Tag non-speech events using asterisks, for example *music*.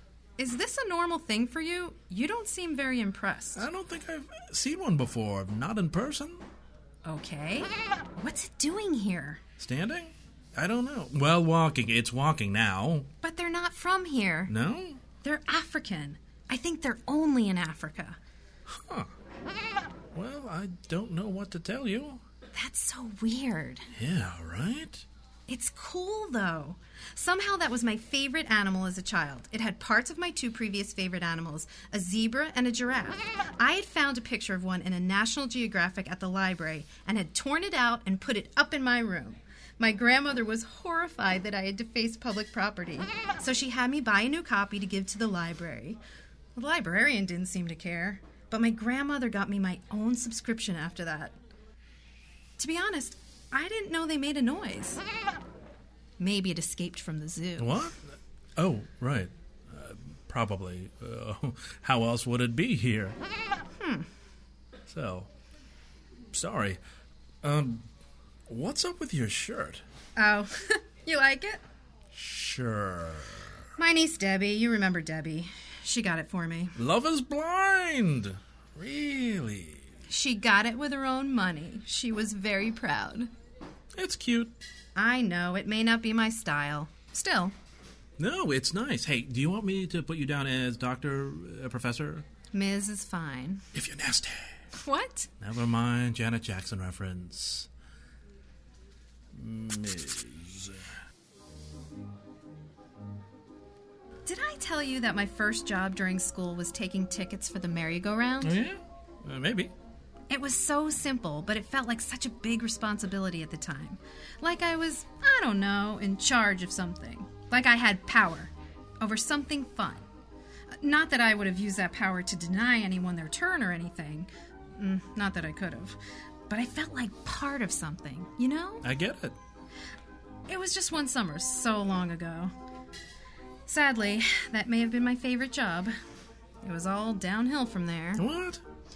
Is this a normal thing for you? You don't seem very impressed. I don't think I've seen one before. Not in person. Okay. What's it doing here? Standing? I don't know. Well, walking. It's walking now. But they're not from here. No? They're African. I think they're only in Africa. Well, I don't know what to tell you. That's so weird. Yeah, right? It's cool though. Somehow that was my favorite animal as a child. It had parts of my two previous favorite animals, a zebra and a giraffe. I had found a picture of one in a National Geographic at the library and had torn it out and put it up in my room. My grandmother was horrified that I had defaced public property, so she had me buy a new copy to give to the library. The librarian didn't seem to care, but my grandmother got me my own subscription after that. To be honest, I didn't know they made a noise. Maybe it escaped from the zoo. What? Oh, right. Uh, probably. Uh, *laughs* how else would it be here? Hmm. So, sorry. Um, what's up with your shirt? Oh, *laughs* you like it? Sure. My niece Debbie, you remember Debbie. She got it for me. Love is blind. Really? She got it with her own money. She was very proud. It's cute. I know, it may not be my style. Still, No, it's nice. Hey, do you want me to put you down as doctor, uh, professor? Ms. is fine. If you're nasty. What? Never mind, Janet Jackson reference. Ms. Did I tell you that my first job during school was taking tickets for the merry-go-round? Oh, yeah? Uh, maybe. It was so simple, but it felt like such a big responsibility at the time. Like I was, I don't know, in charge of something. Like I had power over something fun. Not that I would have used that power to deny anyone their turn or anything. Mm, not that I could have. But I felt like part of something, you know? I get it. It was just one summer, so long ago. Sadly, that may have been my favorite job. It was all downhill from there. What?